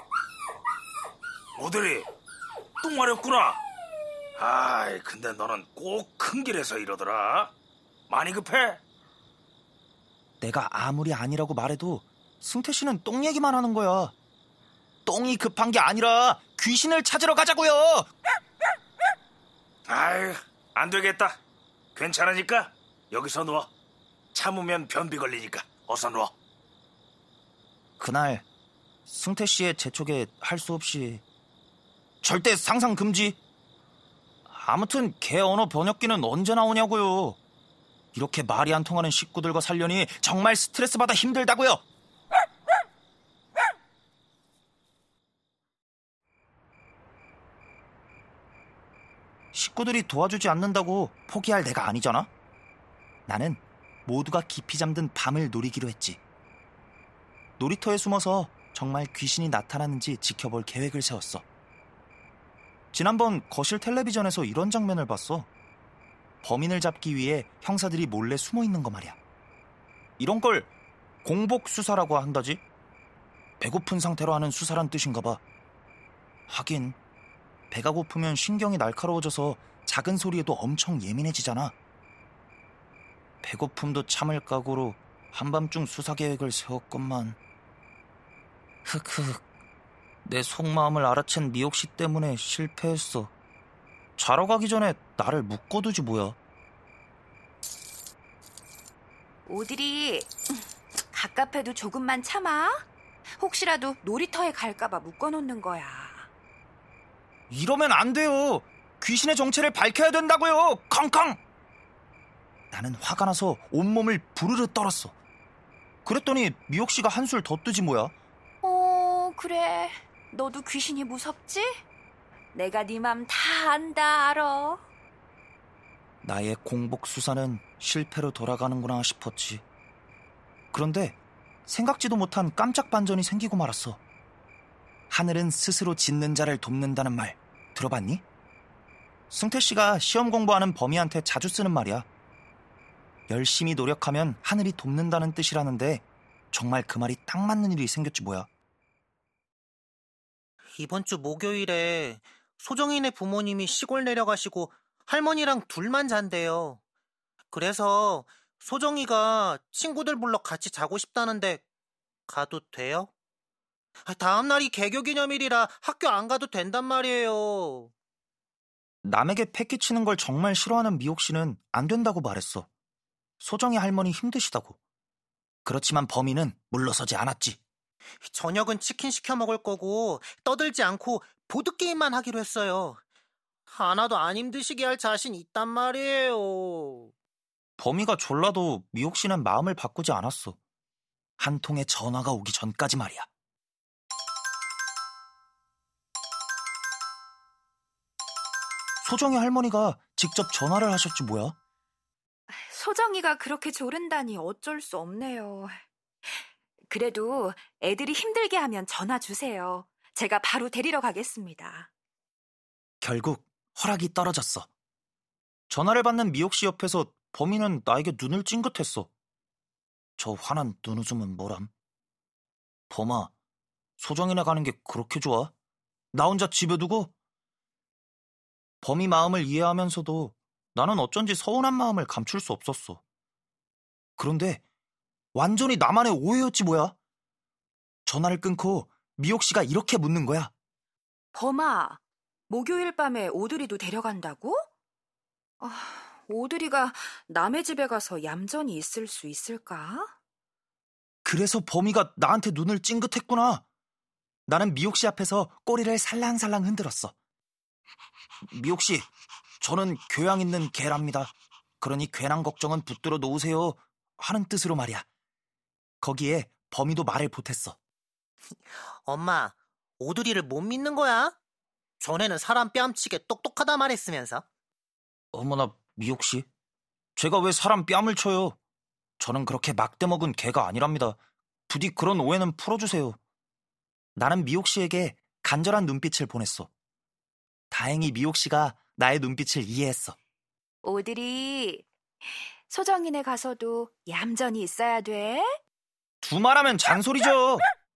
오들이 똥 마렸구나. 아이, 근데 너는 꼭 큰 길에서 이러더라. 많이 급해? 내가 아무리 아니라고 말해도 승태 씨는 똥 얘기만 하는 거야. 똥이 급한 게 아니라 귀신을 찾으러 가자고요. 아이, 안 되겠다. 괜찮으니까 여기서 누워. 참으면 변비 걸리니까 어서 누워. 그날 승태 씨의 재촉에 할 수 없이 절대 상상 금지. 아무튼 개 언어 번역기는 언제 나오냐고요. 이렇게 말이 안 통하는 식구들과 살려니 정말 스트레스 받아 힘들다고요. 식구들이 도와주지 않는다고 포기할 내가 아니잖아. 나는 모두가 깊이 잠든 밤을 노리기로 했지. 놀이터에 숨어서 정말 귀신이 나타나는지 지켜볼 계획을 세웠어. 지난번 거실 텔레비전에서 이런 장면을 봤어. 범인을 잡기 위해 형사들이 몰래 숨어 있는 거 말이야. 이런 걸 공복 수사라고 한다지? 배고픈 상태로 하는 수사란 뜻인가 봐. 하긴 배가 고프면 신경이 날카로워져서 작은 소리에도 엄청 예민해지잖아. 배고픔도 참을 각오로 한밤중 수사 계획을 세웠건만. 흑흑, 내 속마음을 알아챈 미옥 씨 때문에 실패했어. 자러 가기 전에 나를 묶어두지 뭐야. 오들이 갑갑해도 조금만 참아. 혹시라도 놀이터에 갈까봐 묶어놓는 거야. 이러면 안 돼요. 귀신의 정체를 밝혀야 된다고요. 康康. 나는 화가 나서 온몸을 부르르 떨었어. 그랬더니 미옥 씨가 한술 더 뜨지 뭐야. 어, 그래. 너도 귀신이 무섭지? 내가 네 맘 다 안다 알아. 나의 공복 수사는 실패로 돌아가는구나 싶었지. 그런데 생각지도 못한 깜짝 반전이 생기고 말았어. 하늘은 스스로 짓는 자를 돕는다는 말 들어봤니? 승태 씨가 시험 공부하는 범이한테 자주 쓰는 말이야. 열심히 노력하면 하늘이 돕는다는 뜻이라는데 정말 그 말이 딱 맞는 일이 생겼지 뭐야. 이번 주 목요일에 소정이네 부모님이 시골 내려가시고 할머니랑 둘만 잔대요. 그래서 소정이가 친구들 불러 같이 자고 싶다는데 가도 돼요? 아, 다음 날이 개교 기념일이라 학교 안 가도 된단 말이에요. 남에게 패기 치는 걸 정말 싫어하는 미옥 씨는 안 된다고 말했어. 소정이 할머니 힘드시다고. 그렇지만 범인은 물러서지 않았지. 저녁은 치킨 시켜 먹을 거고 떠들지 않고 보드 게임만 하기로 했어요. 하나도 안 힘드시게 할 자신 있단 말이에요. 범이가 졸라도 미옥 씨는 마음을 바꾸지 않았어. 한 통의 전화가 오기 전까지 말이야. 소정이 할머니가 직접 전화를 하셨지 뭐야? 소정이가 그렇게 조른다니 어쩔 수 없네요. 그래도 애들이 힘들게 하면 전화 주세요. 제가 바로 데리러 가겠습니다. 결국 허락이 떨어졌어. 전화를 받는 미옥 씨 옆에서 범인은 나에게 눈을 찡긋했어. 저 화난 눈웃음은 뭐람? 범아, 소정이네 가는 게 그렇게 좋아? 나 혼자 집에 두고? 범이 마음을 이해하면서도 나는 어쩐지 서운한 마음을 감출 수 없었어. 그런데 완전히 나만의 오해였지 뭐야? 전화를 끊고 미옥 씨가 이렇게 묻는 거야. 범아, 목요일 밤에 오드리도 데려간다고? 아, 오드리가 남의 집에 가서 얌전히 있을 수 있을까? 그래서 범이가 나한테 눈을 찡긋했구나. 나는 미옥 씨 앞에서 꼬리를 살랑살랑 흔들었어. 미옥 씨, 저는 교양 있는 개랍니다. 그러니 괜한 걱정은 붙들어 놓으세요. 하는 뜻으로 말이야. 거기에 범이도 말을 보탰어. 엄마, 오드리를 못 믿는 거야? 전에는 사람 뺨치게 똑똑하다 말했으면서. 어머나, 미옥 씨. 제가 왜 사람 뺨을 쳐요? 저는 그렇게 막대 먹은 개가 아니랍니다. 부디 그런 오해는 풀어주세요. 나는 미옥 씨에게 간절한 눈빛을 보냈어. 다행히 미옥 씨가 나의 눈빛을 이해했어. 오드리, 소정이네 가서도 얌전히 있어야 돼. 두말하면 잔소리죠.